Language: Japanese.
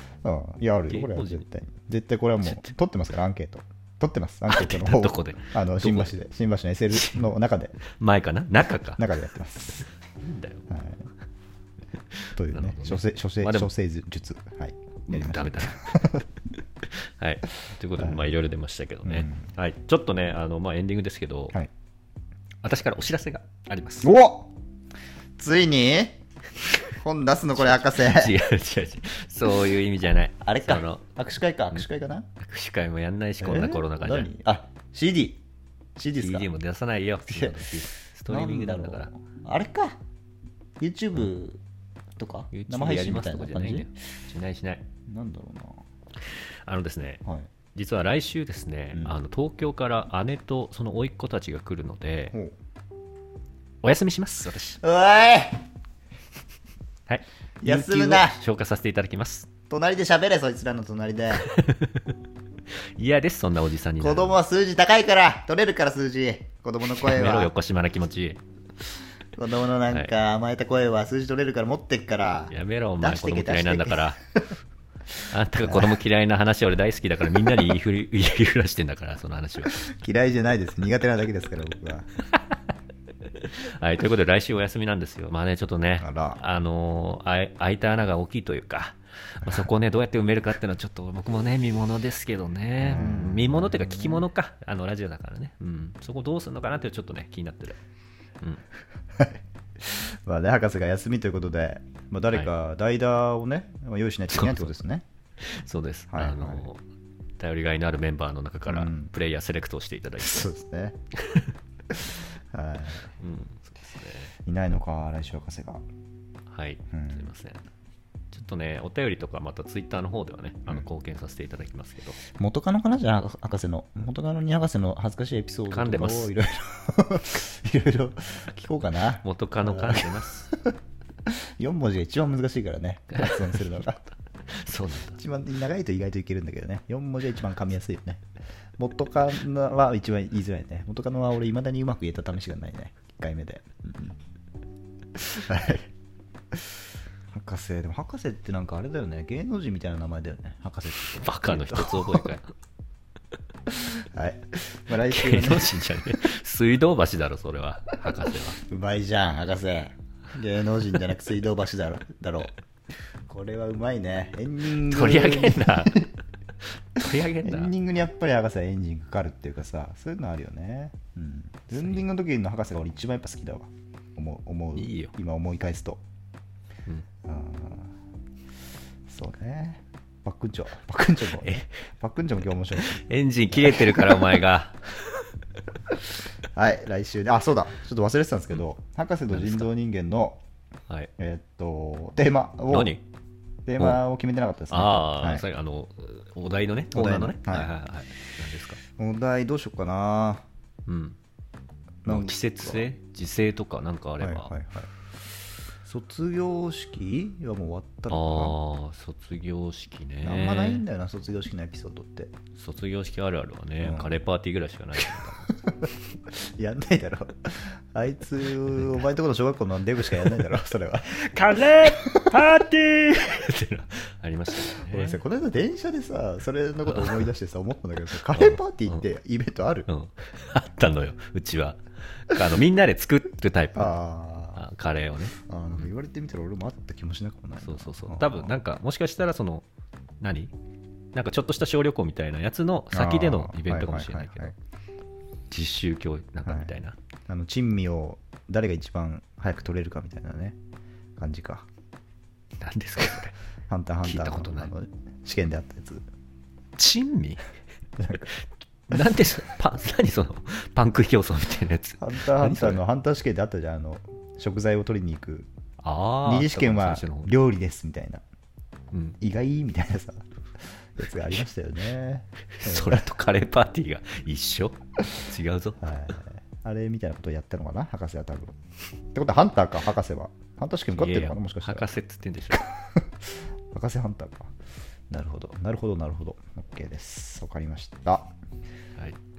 うん。いや、あるよ、これは絶対。絶対これはもう、取ってますから、アンケート。取ってます、アンケートの方をどこであの、どこ新で橋で、新橋の SL の中で、前かな中か中でやってます。なんだよはい。というなるねほど、ね処世、処世、まあでも 処世術。はい。やりましダたメだはい、ということで、まあ、いろいろ出ましたけどね、うはい、ちょっとねあの、まあ、エンディングですけど、はい私からお知らせがあります。おついに本出すのこれ博士違う違う違うそういう意味じゃないあれそのか握手会か握手会かな握手会もやんないしこんなコロナ禍じゃえん何あ CDCD ですか CD も出さないよいやストリーミングなんだからなんろうあれか YouTube とか YouTube 生配信みたやりますいなとかじゃ感ないんだじよしないしないなんだろあのですねうなはい実は来週ですね、うんあの東京から姉とその甥っ子たちが来るので、ほうお休みします私おいはい休むな有給を消化させていただきます隣で喋れそいつらの隣 で嫌ですそんなおじさんにな子る供は数字高いから取れるから数字子供のや声めろよはこしまな気持ちいい子供のなんか甘えた声は数字取れるから持ってっからやめろお前出し子て供け嫌いなんだから あんたが子供嫌いな話俺大好きだからみんなに言いふり 言いふらしてんだからその話は嫌いじゃないです苦手なだけですから僕ははい、ということで来週お休みなんですよ。まあね、ちょっとね、ああら のーあい開いた穴が大きいというか、まあ、そこをね、どうやって埋めるかっていうのはちょっと僕もね、見物ですけどね。うん見物っていうか聞き物か。あの、ラジオだからね。うん。そこどうするのかなってちょっとね、気になってる。うん。まあね博士が休みということで、まあ、誰か代打をね、まあ用意しないといけないってことですねそうです。はいはいあのー頼りがいのあるメンバーの中からうんプレイヤーセレクトをしていただいて、そうですね はうんそうですねいいないのか来週博士がはい、うんすいませんちょっとねお便りとかまたツイッターの方ではねあの貢献させていただきますけど、元カノかなじゃあ博士の元カノに博士の恥ずかしいエピソード噛んでとかまをすいろいろいろいろ聞こうかな元カノから出 ます4文字が一番難しいから ね発音するのがそうなんだ一番長いと意外といけるんだけどね4文字が一番噛みやすいよね元カノは一番言いづらいね元カノは俺いまだにうまく言えた試しがないね1回目で、うんはい博士でも博士ってなんかあれだよね芸能人みたいな名前だよね博士ってバカの一つ覚えかよ。 はい、まあ、来週芸はね能人じゃねえ。水道橋だろ、それは。博士は。うまいじゃん博士芸能人じゃなく水道橋だろ だろうこれはうまいねエンディング取り上げん な。取り上げエんンデな。ィングにやっぱり博士はエンジンかかるっていうかさそういうのあるよねうんエンディングの時の博士が俺一番やっぱ好きだわ思う思ういいよ今思い返すとうんあーそうねパックンチョパックンチョもパックンチョも今日面白いエンジン切れてるから、お前が。はい来週であそうだちょっと忘れてたんですけど、博士と人造人間のはい。えーっとテーマを何テーマを決めてなかったですね。あはあ、いさっきあの、お題のね、コおーナー題ののね。はいはいはい。何ですかお題どうしようかな。うん。なんか季節性時勢とかなんかあれば。はいはいはい卒業式はもう終わったあのあ、卒業式かね。な。あんまないんだよな、卒業式のエピソードって。卒業式あるあるはね、うんカレーパーティーぐらいしか ない。やんないだろ。 あいつ、お前んとこの小学校のデブしかやんないだろ、 それは。カレーパーティー ってのありましたごめんねなさい、。この間電車でさ、それのこと思い 出してさ、思ったんだけどさ、カレーパーティーってイベントあるうん、 あったのよ、うちは。あのみんなで作るタイプのあーあカレーをね。あー、なんか言われてみたら俺もあった気もしなくもないな。そうそうそう。多分なんか、もしかしたら、その、何なんかちょっとした小旅行みたいなやつの先でのイベントかもしれないけどあーは、は実習教育なんかみたいな。ははいあの珍味を誰が一番早く取れるかみたいなね感じか何ですか、それ。ハンターハンター聞のいたことないあの試験であったやつ珍味なんてそパン、何その、パン食い競争みたいなやつ。ハンターハンター何それのハンター試験であったじゃんあの食材を取りに行くああ。二次試験は最初の方料理ですみたいなうん。意外みたいなさやつがありましたよねそれとカレーパーティーが一緒違うぞ。はいあれみたいなことをやったのかな博士は多分ってことはハンターか博士はハンター試験受かってるのかなもしかしたら博士っつってんでしょ。博士ハンターかなるほどなるほどなるほど OK ですわかりましたはい。